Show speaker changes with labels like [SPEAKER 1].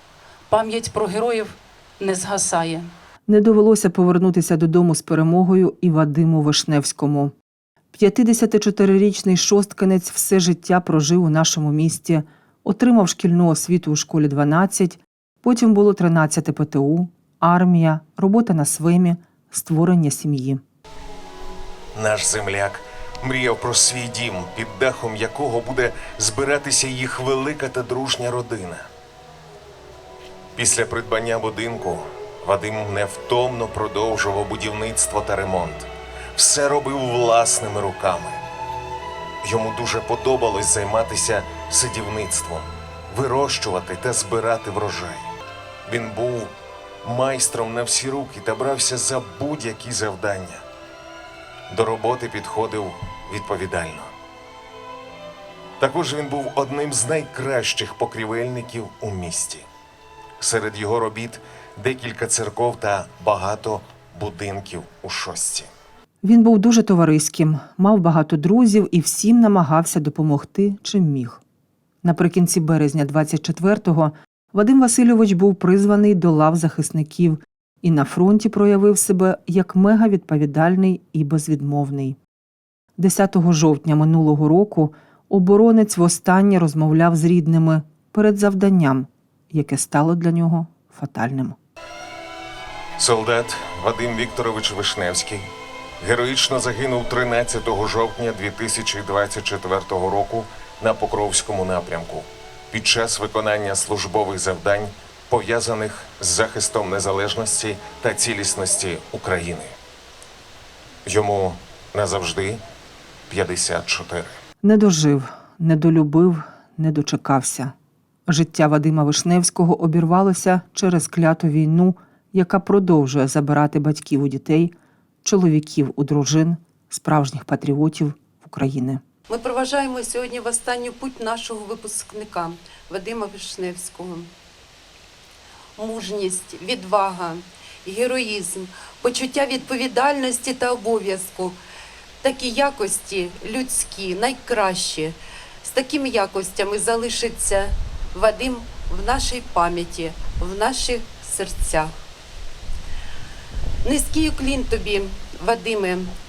[SPEAKER 1] Пам'ять про героїв не згасає.
[SPEAKER 2] Не довелося повернутися додому з перемогою і Вадиму Вишневському. 54-річний шосткинець все життя прожив у нашому місті, отримав шкільну освіту у школі 12, потім було 13 ПТУ, армія, робота на свемі, створення сім'ї.
[SPEAKER 3] Наш земляк мріяв про свій дім, під дахом якого буде збиратися їх велика та дружня родина. Після придбання будинку Вадим невтомно продовжував будівництво та ремонт. Все робив власними руками. Йому дуже подобалось займатися садівництвом, вирощувати та збирати врожай. Він був майстром на всі руки та брався за будь-які завдання. До роботи підходив відповідально. Також він був одним з найкращих покрівельників у місті. Серед його робіт декілька церков та багато будинків у шостці.
[SPEAKER 2] Він був дуже товариським, мав багато друзів і всім намагався допомогти, чим міг. Наприкінці березня 24-го Вадим Васильович був призваний до лав захисників і на фронті проявив себе як мегавідповідальний і безвідмовний. 10 жовтня минулого року оборонець востаннє розмовляв з рідними перед завданням, яке стало для нього фатальним.
[SPEAKER 3] Солдат Вадим Вікторович Вишневський героїчно загинув 13 жовтня 2024 року на Покровському напрямку під час виконання службових завдань, пов'язаних з захистом незалежності та цілісності України. Йому назавжди 54.
[SPEAKER 2] Не дожив, не долюбив, не дочекався. Життя Вадима Вишневського обірвалося через кляту війну, яка продовжує забирати батьків у дітей, чоловіків у дружин, справжніх патріотів України.
[SPEAKER 4] Ми проважаємо сьогодні в останню путь нашого випускника Вадима Вишневського. Мужність, відвага, героїзм, почуття відповідальності та обов'язку. Такі якості людські, найкращі. З такими якостями залишиться Вадим в нашій пам'яті, в наших серцях. Низький уклін тобі, Вадиме,